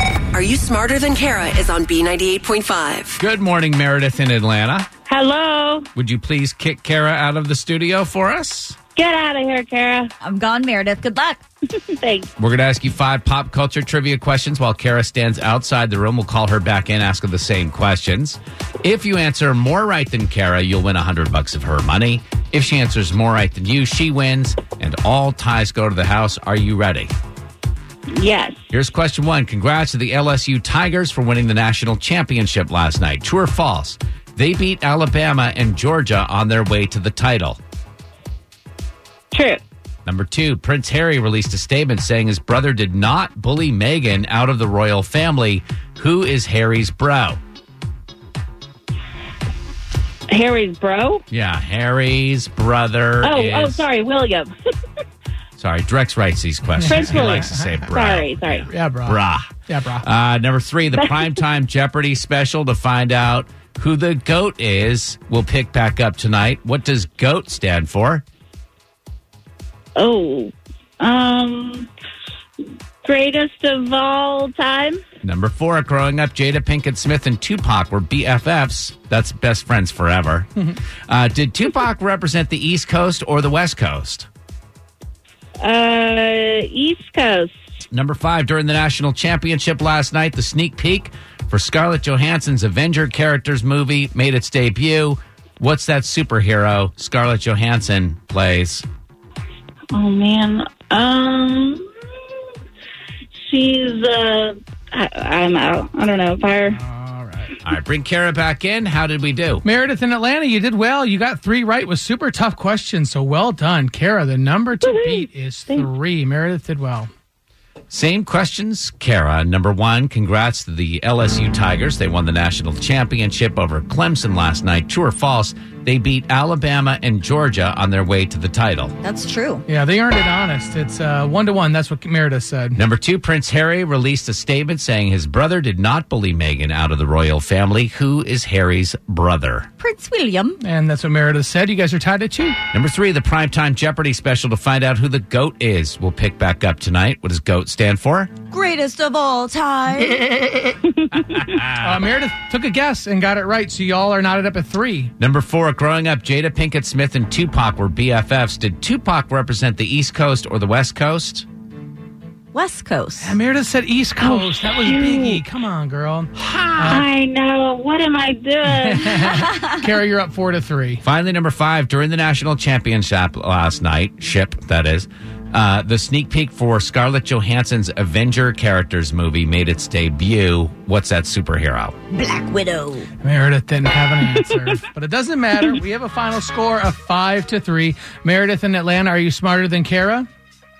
Are You Smarter Than Kara is on B98.5. Good morning, Meredith in Atlanta. Hello. Would you please kick Kara out of the studio for us? Get out of here, Kara. I'm gone, Meredith. Good luck. Thanks. We're going to ask you five pop culture trivia questions while Kara stands outside the room. We'll call her back in, ask her the same questions. If you answer more right than Kara, you'll win 100 bucks of her money. If she answers more right than you, she wins, and all ties go to the house. Are you ready? Yes. Here's question one. Congrats to the LSU Tigers for winning the national championship last night. True or false? They beat Alabama and Georgia on their way to the title. True. Number two, Prince Harry released a statement saying his brother did not bully Meghan out of the royal family. Who is Harry's bro? Harry's bro. Yeah, Harry's brother. Oh, is- oh, sorry, William. Sorry, Drex writes these questions. Prince he William. likes to say bro. sorry, sorry. Yeah, bro. Brah. Yeah, brah. Uh, number three, the primetime Jeopardy special to find out who the GOAT is will pick back up tonight. What does GOAT stand for? Oh, um, greatest of all time. Number four, growing up, Jada Pinkett Smith and Tupac were BFFs. That's best friends forever. uh, did Tupac represent the East Coast or the West Coast? Uh, East Coast. Number five, during the national championship last night, the sneak peek for Scarlett Johansson's Avenger characters movie made its debut. What's that superhero Scarlett Johansson plays? Oh man. Um, she's uh, I, I'm out. I don't know. Fire. All right. All right, bring Kara back in. How did we do? Meredith in Atlanta, you did well. You got three right with super tough questions, so well done. Kara, the number to Woohoo. beat is Thanks. three. Meredith did well. Same questions, Kara. Number one, congrats to the LSU Tigers. They won the national championship over Clemson last night. True or false? They beat Alabama and Georgia on their way to the title. That's true. Yeah, they earned it honest. It's uh, one to one. That's what Meredith said. Number two, Prince Harry released a statement saying his brother did not bully Meghan out of the royal family. Who is Harry's brother? Prince William. And that's what Meredith said. You guys are tied at two. Number three, the primetime Jeopardy special to find out who the GOAT is. We'll pick back up tonight. What does GOAT stand for? Greatest of all time. Uh, Meredith took a guess and got it right, so y'all are knotted up at three. Number four, growing up, Jada Pinkett Smith and Tupac were BFFs. Did Tupac represent the East Coast or the West Coast? West Coast. And Meredith said East Coast. that was Oh, shoot. Biggie. Come on, girl. I know. What am I doing? Kara, you're up four to three. Finally, number five, during the national championship last night, ship, that is, uh, the sneak peek for Scarlett Johansson's Avenger characters movie made its debut. What's that superhero? Black Widow. Meredith didn't have an answer, but it doesn't matter. We have a final score of five to three. Meredith in Atlanta, are you smarter than Kara?